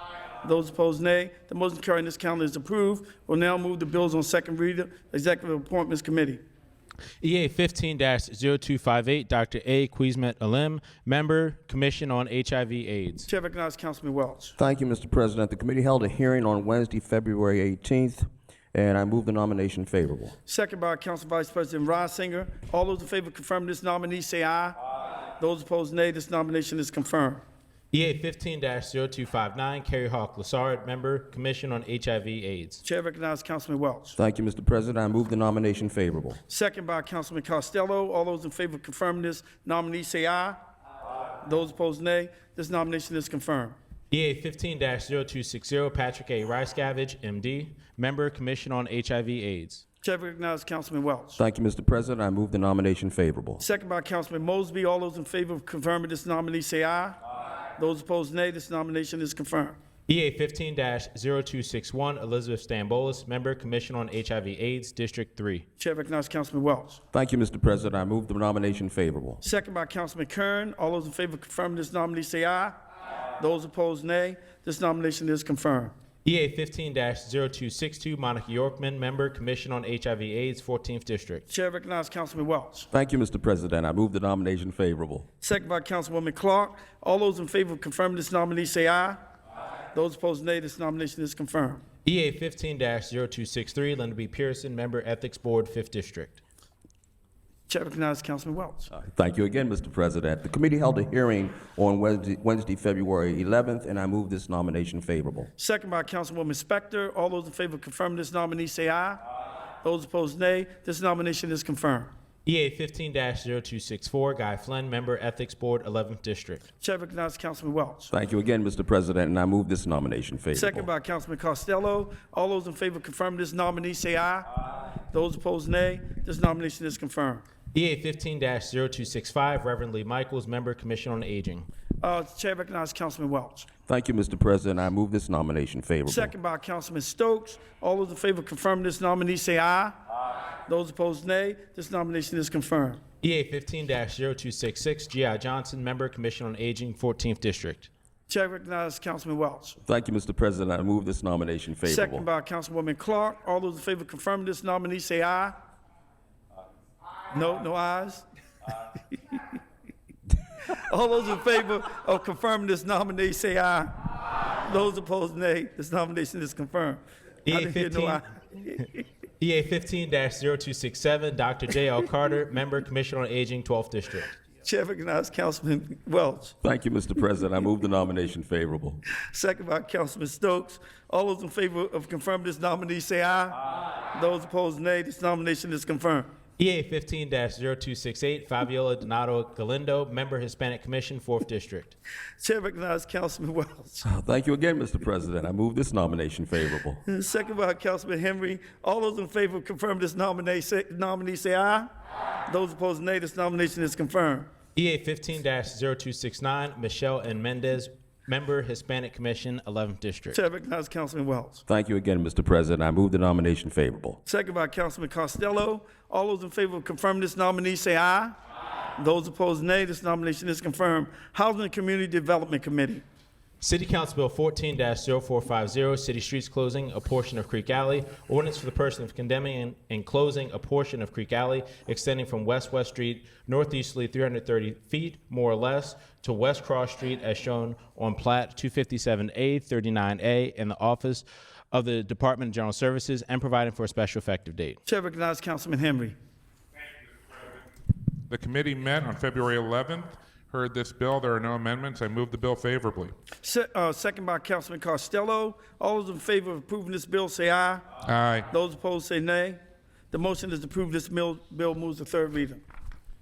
Those opposed, nay. The motion carried. This calendar is approved. We'll now move the bills on second reader. Executive Appointments Committee. EA 15 0258, Dr. A. Quizmet Alim, Member, Commission on HIV AIDS. Chair recognizes Councilman Welch. Thank you, Mr. President. The committee held a hearing on Wednesday, February 18th, and I move the nomination favorable. Second by Council Vice President Reisinger. All those in favor of confirming this nominee, say aye. Those opposed, nay. This nomination is confirmed. EA 15 0259, Kerry Hawk Lassard, Member, Commission on HIV AIDS. Chair recognizes Councilman Welch. Thank you, Mr. President. I move the nomination favorable. Second by Councilman Costello. All those in favor of confirming this nominee, say aye. Those opposed, nay. This nomination is confirmed. EA 15 0260, Patrick A. Ricegavage, MD, Member, Commission on HIV AIDS. Chair recognizes Councilman Welch. Thank you, Mr. President. I move the nomination favorable. Second by Councilman Mosby. All those in favor of confirming this nominee, say aye. Those opposed, nay. This nomination is confirmed. EA 15 0261, Elizabeth Stambolis, Member, Commission on HIV AIDS, District 3. Chair recognizes Councilman Welch. Thank you, Mr. President. I move the nomination favorable. Second by Councilman Kern. All those in favor of confirming this nominee, say aye. Those opposed, nay. This nomination is confirmed. EA 15 0262, Monica Yorkman, Member, Commission on HIV AIDS, 14th District. Chair recognizes Councilman Welch. Thank you, Mr. President. I move the nomination favorable. Second by Councilwoman Clark. All those in favor of confirming this nominee, say aye. Those opposed, nay. This nomination is confirmed. EA 15 0263, Linda B. Pearson, Member, Ethics Board, 5th District. Chair recognizes Councilman Welch. Thank you again, Mr. President. The committee held a hearing on Wednesday, Wednesday, February 11th, and I move this nomination favorable. Second by Councilwoman Spector. All those in favor of confirming this nominee, say aye. Those opposed, nay. This nomination is confirmed. EA 15 0264, Guy Flynn, Member, Ethics Board, 11th District. Chair recognizes Councilman Welch. Thank you again, Mr. President, and I move this nomination favorable. Second by Councilman Costello. All those in favor of confirming this nominee, say aye. Those opposed, nay. This nomination is confirmed. EA 15 0265, Reverend Lee Michaels, Member, Commission on Aging. Uh, Chair recognizes Councilman Welch. Thank you, Mr. President. I move this nomination favorable. Second by Councilman Stokes. All those in favor of confirming this nominee, say aye. Those opposed, nay. This nomination is confirmed. EA 15 0266, G.I. Johnson, Member, Commission on Aging, 14th District. Chair recognizes Councilman Welch. Thank you, Mr. President. I move this nomination favorable. Second by Councilwoman Clark. All those in favor of confirming this nominee, say aye. No, no ayes? All those in favor of confirming this nominee, say aye. Those opposed, nay. This nomination is confirmed. I EA didn't hear no aye. 15. EA 15 0267, Dr. J.L. Carter, Member, Commission on Aging, 12th District. Chair recognizes Councilman Welch. Thank you, Mr. President. I move the nomination favorable. Second by Councilman Stokes. All those in favor of confirming this nominee, say aye. Those opposed, nay. This nomination is confirmed. EA 15 0268, Fabiola Donato Galindo, Member, Hispanic Commission, 4th District. Chair recognizes Councilman Welch. Thank you again, Mr. President. I move this nomination favorable. Second by Councilman Henry. All those in favor of confirming this nominee say, nominee, say aye. Those opposed, nay. This nomination is confirmed. EA 15 0269, Michelle and Mendez, Member, Hispanic Commission, 11th District. Chair recognizes Councilman Wells. Thank you again, Mr. President. I move the nomination favorable. Second by Councilman Costello. All those in favor of confirming this nominee, say aye. Those opposed, nay. This nomination is confirmed. Housing and Community Development Committee. City Council Bill 14 0450, City Streets Closing a Portion of Creek Alley, Ordinance for the Person of Condemning and, and Closing a Portion of Creek Alley, extending from West West Street northeasterly 330 feet, more or less, to West Cross Street as shown on Plat 257A, 39A, in the Office of the Department of General Services, and providing for a special effective date. Chair recognizes Councilman Henry. The committee met on February 11th, heard this bill. There are no amendments. I move the bill favorably. Se- uh, second by Councilman Costello. All those in favor of approving this bill, say aye. Aye. Those opposed, say nay. The motion is approved. This mil- bill moves to third reader.